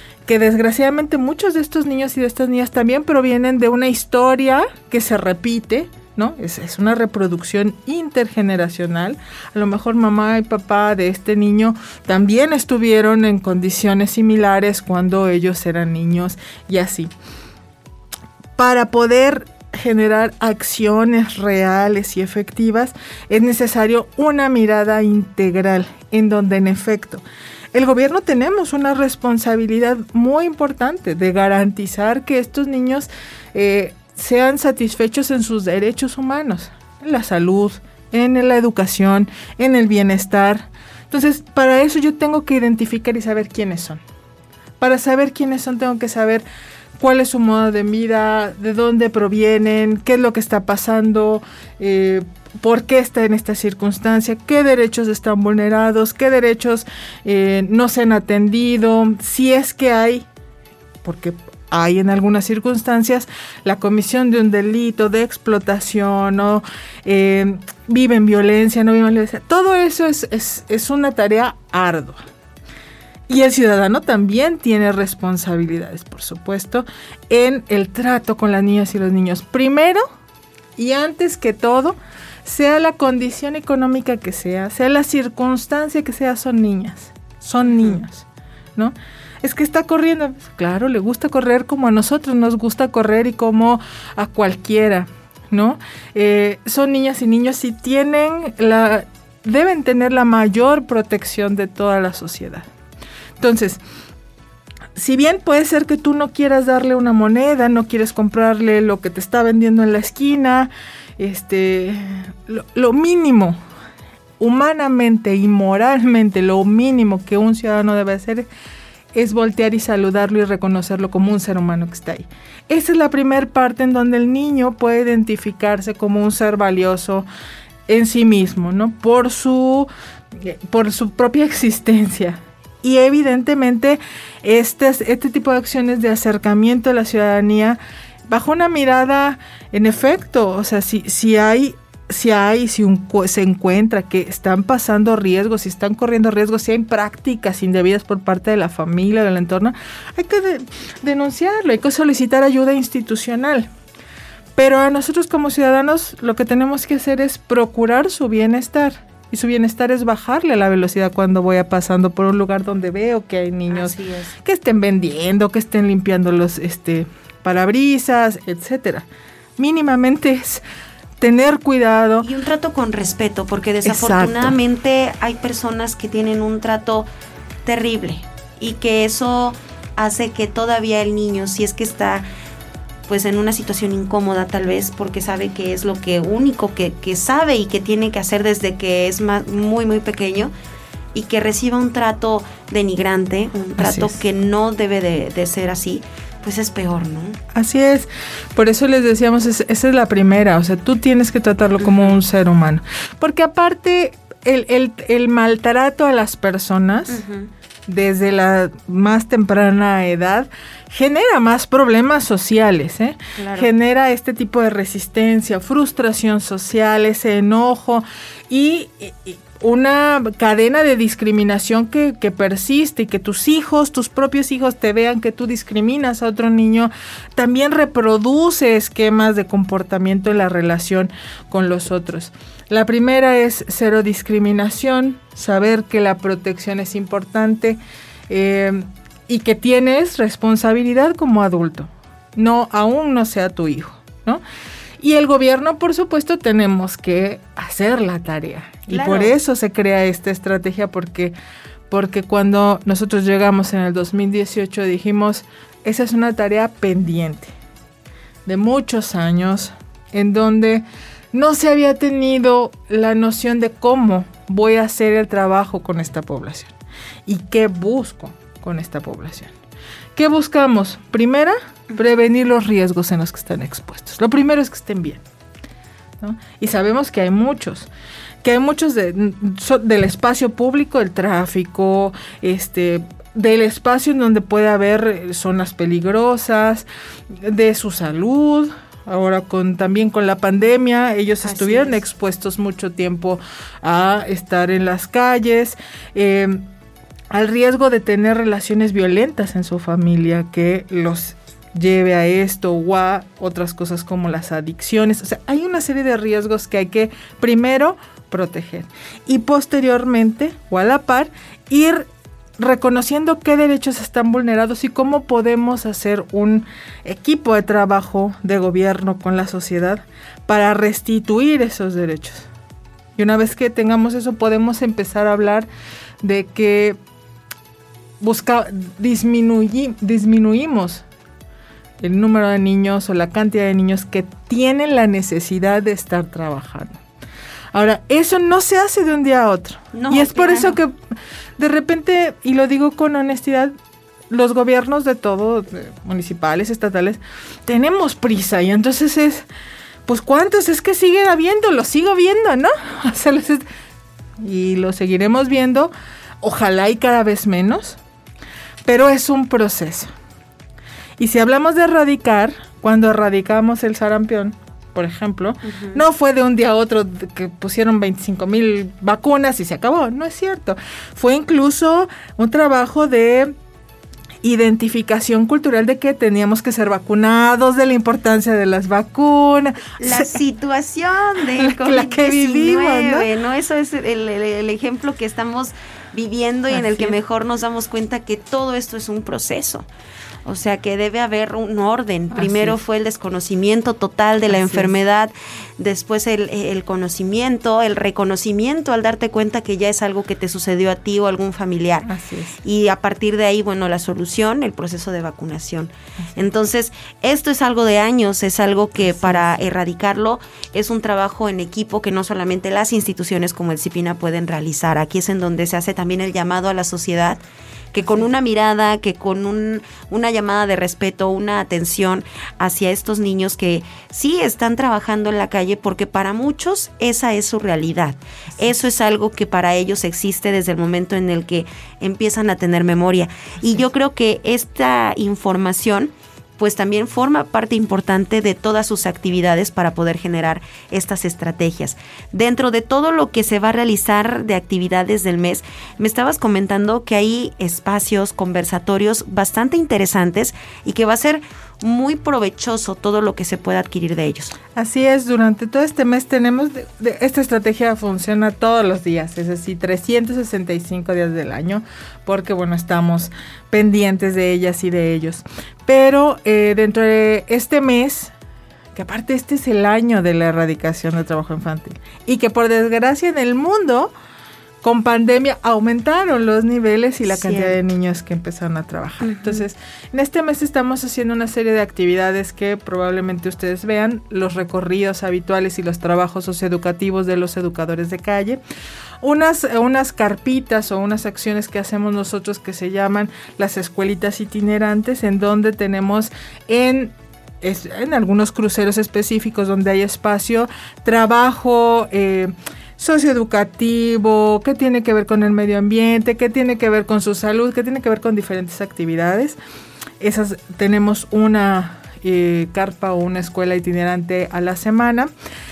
que desgraciadamente muchos de estos niños y de estas niñas también provienen de una historia que se repite, ¿no? Es, es, una reproducción intergeneracional. A lo mejor mamá y papá de este niño también estuvieron en condiciones similares cuando ellos eran niños y así. Para poder generar acciones reales y efectivas, es necesario una mirada integral en donde en efecto el gobierno tenemos una responsabilidad muy importante de garantizar que estos niños eh, sean satisfechos en sus derechos humanos, en la salud, en la educación, en el bienestar. Entonces, para eso yo tengo que identificar y saber quiénes son. Para saber quiénes son, tengo que saber cuál es su modo de vida, de dónde provienen, qué es lo que está pasando, eh, por qué está en esta circunstancia, qué derechos están vulnerados, qué derechos eh, no se han atendido, si es que hay, porque hay en algunas circunstancias la comisión de un delito de explotación o eh, viven violencia, no viven violencia. Todo eso es, es una tarea ardua. Y el ciudadano también tiene responsabilidades, por supuesto, en el trato con las niñas y los niños. Primero y antes que todo, sea la condición económica que sea, sea la circunstancia que sea, son niñas, son niños, ¿no? Es que está corriendo, claro, le gusta correr como a nosotros nos gusta correr y como a cualquiera, ¿no? Eh, son niñas y niños y tienen la, deben tener la mayor protección de toda la sociedad. Entonces, si bien puede ser que tú no quieras darle una moneda, no quieres comprarle lo que te está vendiendo en la esquina, este, lo, mínimo, humanamente y moralmente, lo mínimo que un ciudadano debe hacer es voltear y saludarlo y reconocerlo como un ser humano que está ahí. Esa es la primera parte en donde el niño puede identificarse como un ser valioso en sí mismo, ¿no? Por su, por su propia existencia. Y evidentemente este, este tipo de acciones de acercamiento a la ciudadanía bajo una mirada, en efecto, o sea, si, si hay si hay, si se encuentra que están pasando riesgos, si están corriendo riesgos, si hay prácticas indebidas por parte de la familia, del entorno, hay que denunciarlo, hay que solicitar ayuda institucional. Pero a nosotros como ciudadanos lo que tenemos que hacer es procurar su bienestar. Y su bienestar es bajarle la velocidad cuando voy pasando por un lugar donde veo que hay niños que estén vendiendo, que estén limpiando los este, parabrisas, etcétera. Mínimamente es tener cuidado. Y un trato con respeto, porque desafortunadamente hay personas que tienen un trato terrible y que eso hace que todavía el niño, si es que está pues en una situación incómoda tal vez porque sabe que es lo que único que, sabe y que tiene que hacer desde que es muy muy pequeño y que reciba un trato denigrante, un trato que no debe de, ser así, pues es peor, ¿no? Así es. Por eso les decíamos, esa es la primera, o sea, tú tienes que tratarlo como un ser humano. Porque aparte, el, el, maltrato a las personas desde la más temprana edad genera más problemas sociales, ¿eh? genera este tipo de resistencia, frustración social, ese enojo y, una cadena de discriminación que, que, persiste y que tus hijos, tus propios hijos te vean que tú discriminas a otro niño, también reproduce esquemas de comportamiento en la relación con los otros. La primera es cero discriminación, saber que la protección es importante eh, y que tienes responsabilidad como adulto, no aún no sea tu hijo, ¿no? Y el gobierno, por supuesto, tenemos que hacer la tarea. Y por eso se crea esta estrategia, porque, porque cuando nosotros llegamos en el 2018 dijimos, esa es una tarea pendiente de muchos años, en donde no se había tenido la noción de cómo voy a hacer el trabajo con esta población y qué busco con esta población. ¿Qué buscamos? Primera, prevenir los riesgos en los que están expuestos. Lo primero es que estén bien. Y sabemos que hay muchos que hay muchos del espacio público, el tráfico, este, del espacio en donde puede haber zonas peligrosas, de su salud, ahora con también con la pandemia, ellos estuvieron expuestos mucho tiempo a estar en las calles. Eh, al riesgo de tener relaciones violentas en su familia que los lleve a esto o a otras cosas como las adicciones. O sea, hay una serie de riesgos que hay que primero proteger y posteriormente o a la par ir reconociendo qué derechos están vulnerados y cómo podemos hacer un equipo de trabajo de gobierno con la sociedad para restituir esos derechos. Y una vez que tengamos eso, podemos empezar a hablar de que busca, disminuimos el número de niños o la cantidad de niños que tienen la necesidad de estar trabajando. Ahora, eso no se hace de un día a otro. y es por eso que de repente, y lo digo con honestidad, los gobiernos de todo, municipales, estatales, tenemos prisa y entonces es, pues cuántos es que siguen habiendo, lo sigo viendo, ¿no? y lo seguiremos viendo, ojalá y cada vez menos, pero es un proceso. Y si hablamos de erradicar, cuando erradicamos el sarampión, por ejemplo, no fue de un día a otro que pusieron 25 mil vacunas y se acabó, no es cierto. Fue incluso un trabajo de identificación cultural de que teníamos que ser vacunados, de la importancia de las vacunas. La situación de la, que vivimos, ¿no? Eso es el, ejemplo que estamos viviendo y en el que mejor nos damos cuenta que todo esto es un proceso. O sea que debe haber un orden. Primero fue el desconocimiento total de la enfermedad, después el, conocimiento, el reconocimiento al darte cuenta que ya es algo que te sucedió a ti o a algún familiar. Y a partir de ahí, bueno, la solución, el proceso de vacunación. Entonces, esto es algo de años, es algo que para erradicarlo es un trabajo en equipo que no solamente las instituciones como el CIPINA pueden realizar. Aquí es en donde se hace también el llamado a la sociedad que con una mirada, que con un, una llamada de respeto, una atención hacia estos niños que sí están trabajando en la calle, porque para muchos esa es su realidad. Eso es algo que para ellos existe desde el momento en el que empiezan a tener memoria. Y yo creo que esta información pues también forma parte importante de todas sus actividades para poder generar estas estrategias. Dentro de todo lo que se va a realizar de actividades del mes, me estabas comentando que hay espacios, conversatorios bastante interesantes y que va a ser muy provechoso todo lo que se pueda adquirir de ellos. Así es, durante todo este mes tenemos, esta estrategia funciona todos los días, es decir, 365 días del año, porque bueno, estamos pendientes de ellas y de ellos. Pero eh, dentro de este mes, que aparte este es el año de la erradicación del trabajo infantil, y que por desgracia en el mundo con pandemia aumentaron los niveles y la cantidad de niños que empezaron a trabajar. Entonces, en este mes estamos haciendo una serie de actividades que probablemente ustedes vean, los recorridos habituales y los trabajos socioeducativos de los educadores de calle. Unas, unas carpitas o unas acciones que hacemos nosotros que se llaman las escuelitas itinerantes, en donde tenemos en en algunos cruceros específicos donde hay espacio, trabajo, eh, socioeducativo, que tiene que ver con el medio ambiente, que tiene que ver con su salud, que tiene que ver con diferentes actividades. Esas tenemos una eh, carpa o una escuela itinerante a la semana.